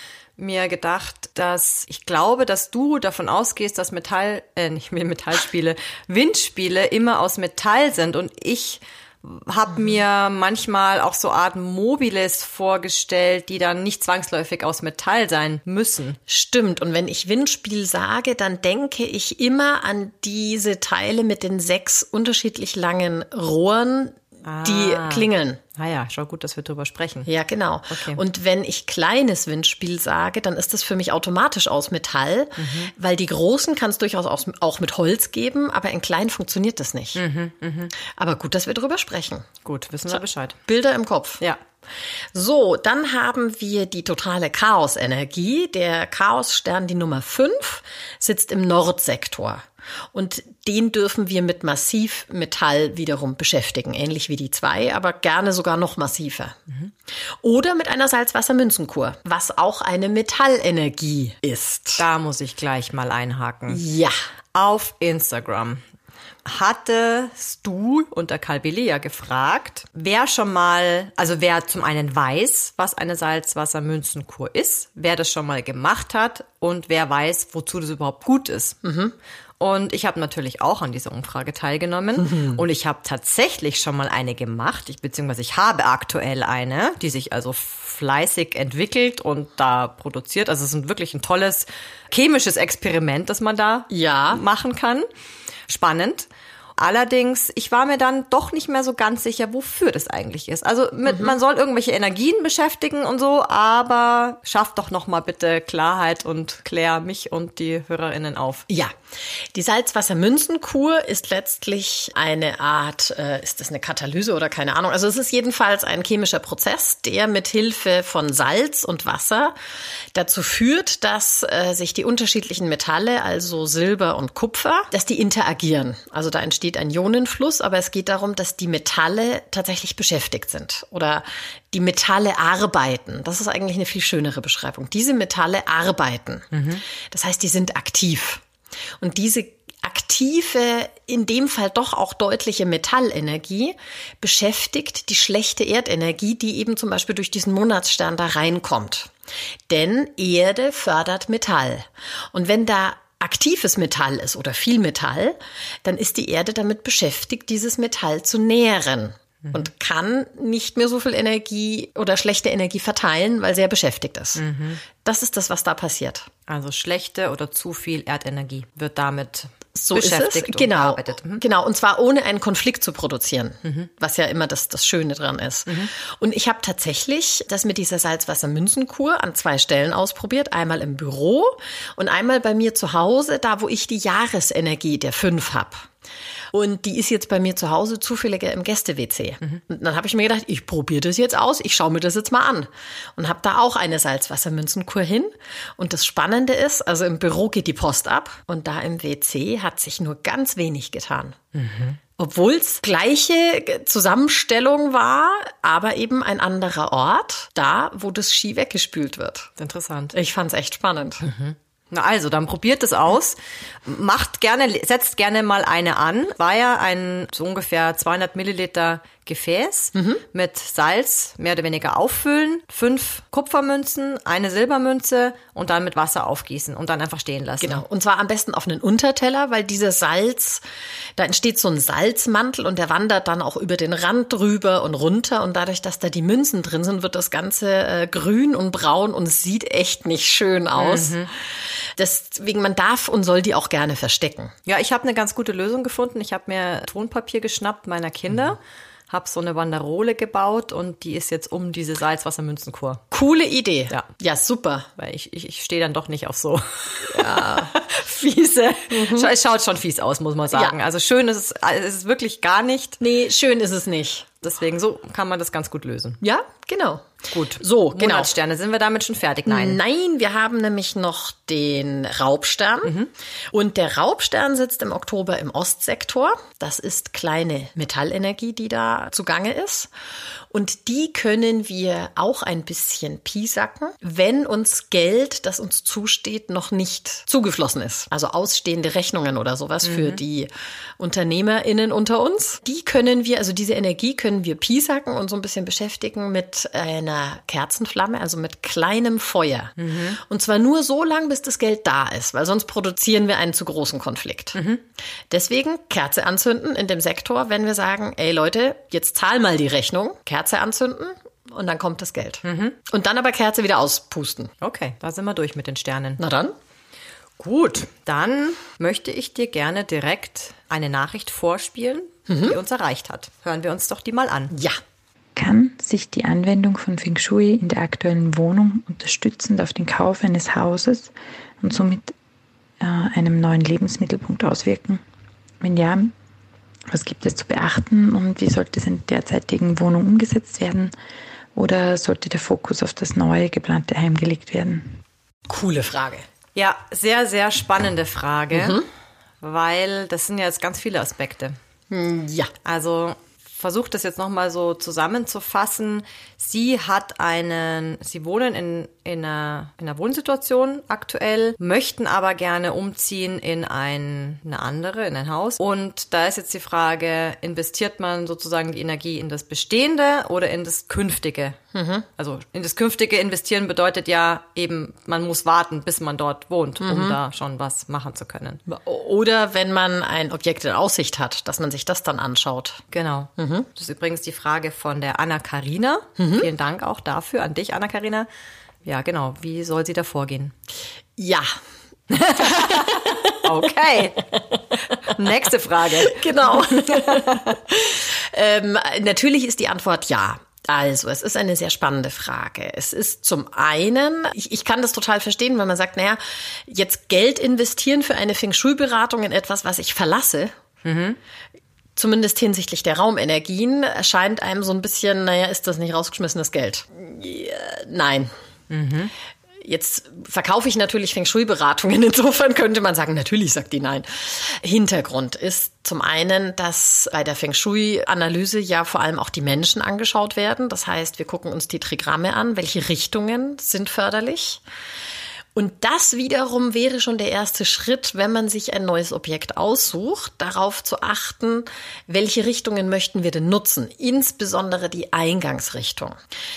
mir gedacht, dass ich glaube, dass du davon ausgehst, dass Metall, äh, nicht mehr Metallspiele, Windspiele immer aus Metall sind und ich habe mir manchmal auch so Art Mobiles vorgestellt, die dann nicht zwangsläufig aus Metall sein müssen. Stimmt. Und wenn ich Windspiel sage, dann denke ich immer an diese Teile mit den sechs unterschiedlich langen Rohren, die ah. klingeln. Ah ja, schau gut, dass wir drüber sprechen. Ja, genau. Okay. Und wenn ich kleines Windspiel sage, dann ist das für mich automatisch aus Metall, mhm. weil die großen kann es durchaus auch mit Holz geben, aber in klein funktioniert das nicht. Mhm, mh. Aber gut, dass wir drüber sprechen. Gut, wissen wir Bescheid. Bilder im Kopf. Ja. So, dann haben wir die totale Chaosenergie. Der Chaosstern, die Nummer 5, sitzt im Nordsektor. Und den dürfen wir mit Massivmetall wiederum beschäftigen, ähnlich wie die zwei, aber gerne sogar noch massiver. Mhm. Oder mit einer Salzwassermünzenkur, was auch eine Metallenergie ist. Da muss ich gleich mal einhaken. Ja. Auf Instagram hattest du unter Kalbelea gefragt, wer schon mal, also wer zum einen weiß, was eine Salzwassermünzenkur ist, wer das schon mal gemacht hat und wer weiß, wozu das überhaupt gut ist. Mhm. Und ich habe natürlich auch an dieser Umfrage teilgenommen. Mhm. Und ich habe tatsächlich schon mal eine gemacht. Ich beziehungsweise ich habe aktuell eine, die sich also fleißig entwickelt und da produziert. Also es ist wirklich ein tolles chemisches Experiment, das man da ja. machen kann. Spannend. Allerdings, ich war mir dann doch nicht mehr so ganz sicher, wofür das eigentlich ist. Also mit, mhm. man soll irgendwelche Energien beschäftigen und so, aber schafft doch noch mal bitte Klarheit und klär mich und die Hörerinnen auf. Ja, die Salzwassermünzenkur ist letztlich eine Art, äh, ist das eine Katalyse oder keine Ahnung? Also es ist jedenfalls ein chemischer Prozess, der mit Hilfe von Salz und Wasser dazu führt, dass äh, sich die unterschiedlichen Metalle, also Silber und Kupfer, dass die interagieren. Also da entsteht entsteht ein Ionenfluss, aber es geht darum, dass die Metalle tatsächlich beschäftigt sind oder die Metalle arbeiten. Das ist eigentlich eine viel schönere Beschreibung. Diese Metalle arbeiten. Mhm. Das heißt, die sind aktiv. Und diese aktive, in dem Fall doch auch deutliche Metallenergie beschäftigt die schlechte Erdenergie, die eben zum Beispiel durch diesen Monatsstern da reinkommt. Denn Erde fördert Metall. Und wenn da aktives Metall ist oder viel Metall, dann ist die Erde damit beschäftigt, dieses Metall zu nähren mhm. und kann nicht mehr so viel Energie oder schlechte Energie verteilen, weil sie ja beschäftigt ist. Mhm. Das ist das, was da passiert. Also schlechte oder zu viel Erdenergie wird damit so beschäftigt ist es. Genau, mhm. genau. Und zwar ohne einen Konflikt zu produzieren, mhm. was ja immer das, das Schöne dran ist. Mhm. Und ich habe tatsächlich das mit dieser Salzwassermünzenkur an zwei Stellen ausprobiert. Einmal im Büro und einmal bei mir zu Hause, da wo ich die Jahresenergie der fünf habe. Und die ist jetzt bei mir zu Hause zufälliger im Gäste-WC. Mhm. Und dann habe ich mir gedacht, ich probiere das jetzt aus, ich schaue mir das jetzt mal an. Und habe da auch eine Salzwassermünzenkur hin. Und das Spannende ist, also im Büro geht die Post ab und da im WC hat sich nur ganz wenig getan. Mhm. Obwohl es gleiche Zusammenstellung war, aber eben ein anderer Ort, da, wo das Ski weggespült wird. Interessant. Ich fand es echt spannend. Mhm. Na also, dann probiert es aus. Macht gerne, setzt gerne mal eine an. War ja ein so ungefähr 200 Milliliter Gefäß mhm. mit Salz mehr oder weniger auffüllen, fünf Kupfermünzen, eine Silbermünze und dann mit Wasser aufgießen und dann einfach stehen lassen. Genau. Und zwar am besten auf einen Unterteller, weil dieses Salz, da entsteht so ein Salzmantel und der wandert dann auch über den Rand drüber und runter und dadurch, dass da die Münzen drin sind, wird das Ganze äh, grün und braun und sieht echt nicht schön aus. Mhm. Deswegen, man darf und soll die auch gerne verstecken. Ja, ich habe eine ganz gute Lösung gefunden. Ich habe mir Tonpapier geschnappt meiner Kinder. Mhm habe so eine Wanderole gebaut und die ist jetzt um diese Salzwassermünzenkur. Coole Idee. Ja, ja super. Weil ich, ich, ich stehe dann doch nicht auf so ja. fiese. Mhm. Es schaut schon fies aus, muss man sagen. Ja. Also schön ist es, es ist wirklich gar nicht. Nee, schön ist es nicht. Deswegen so kann man das ganz gut lösen. Ja, genau. Gut. So, genau. Monatssterne, sind wir damit schon fertig? Nein. Nein, wir haben nämlich noch den Raubstern. Mhm. Und der Raubstern sitzt im Oktober im Ostsektor. Das ist kleine Metallenergie, die da zugange ist. Und die können wir auch ein bisschen piesacken, wenn uns Geld, das uns zusteht, noch nicht zugeflossen ist. Also ausstehende Rechnungen oder sowas Mhm. für die UnternehmerInnen unter uns. Die können wir, also diese Energie können wir piesacken und so ein bisschen beschäftigen mit einer Kerzenflamme, also mit kleinem Feuer. Mhm. Und zwar nur so lang, bis das Geld da ist, weil sonst produzieren wir einen zu großen Konflikt. Mhm. Deswegen Kerze anzünden in dem Sektor, wenn wir sagen, ey Leute, jetzt zahl mal die Rechnung, Kerze anzünden und dann kommt das Geld. Mhm. Und dann aber Kerze wieder auspusten. Okay, da sind wir durch mit den Sternen. Na dann. Gut, dann möchte ich dir gerne direkt eine Nachricht vorspielen, die uns erreicht hat. Hören wir uns doch die mal an. Ja. Kann sich die Anwendung von Feng Shui in der aktuellen Wohnung unterstützend auf den Kauf eines Hauses und somit äh, einem neuen Lebensmittelpunkt auswirken? Wenn ja, was gibt es zu beachten und wie sollte es in der derzeitigen Wohnung umgesetzt werden? Oder sollte der Fokus auf das neue geplante Heim gelegt werden? Coole Frage. Ja, sehr, sehr spannende Frage, weil das sind ja jetzt ganz viele Aspekte. Ja. Also versucht das jetzt nochmal so zusammenzufassen. Sie hat einen, sie wohnen in, in, einer, in einer Wohnsituation aktuell, möchten aber gerne umziehen in ein, eine andere, in ein Haus. Und da ist jetzt die Frage, investiert man sozusagen die Energie in das Bestehende oder in das Künftige? Also in das Künftige investieren bedeutet ja eben, man muss warten, bis man dort wohnt, um da schon was machen zu können. Oder wenn man ein Objekt in Aussicht hat, dass man sich das dann anschaut. Genau. Das ist übrigens die Frage von der Anna Karina. Vielen Dank auch dafür an dich, Anna Karina. Ja, genau. Wie soll sie da vorgehen? Ja. Okay. Nächste Frage. Genau. ähm, natürlich ist die Antwort ja. Also, es ist eine sehr spannende Frage. Es ist zum einen, ich, ich kann das total verstehen, wenn man sagt, naja, jetzt Geld investieren für eine Feng Shui-Beratung in etwas, was ich verlasse. Zumindest hinsichtlich der Raumenergien erscheint einem so ein bisschen, naja, ist das nicht rausgeschmissenes Geld? Nein. Jetzt verkaufe ich natürlich Feng Shui-Beratungen. Insofern könnte man sagen, natürlich sagt die nein. Hintergrund ist zum einen, dass bei der Feng Shui-Analyse ja vor allem auch die Menschen angeschaut werden. Das heißt, wir gucken uns die Trigramme an, welche Richtungen sind förderlich. Und das wiederum wäre schon der erste Schritt, wenn man sich ein neues Objekt aussucht, darauf zu achten, welche Richtungen möchten wir denn nutzen, insbesondere die Eingangsrichtung.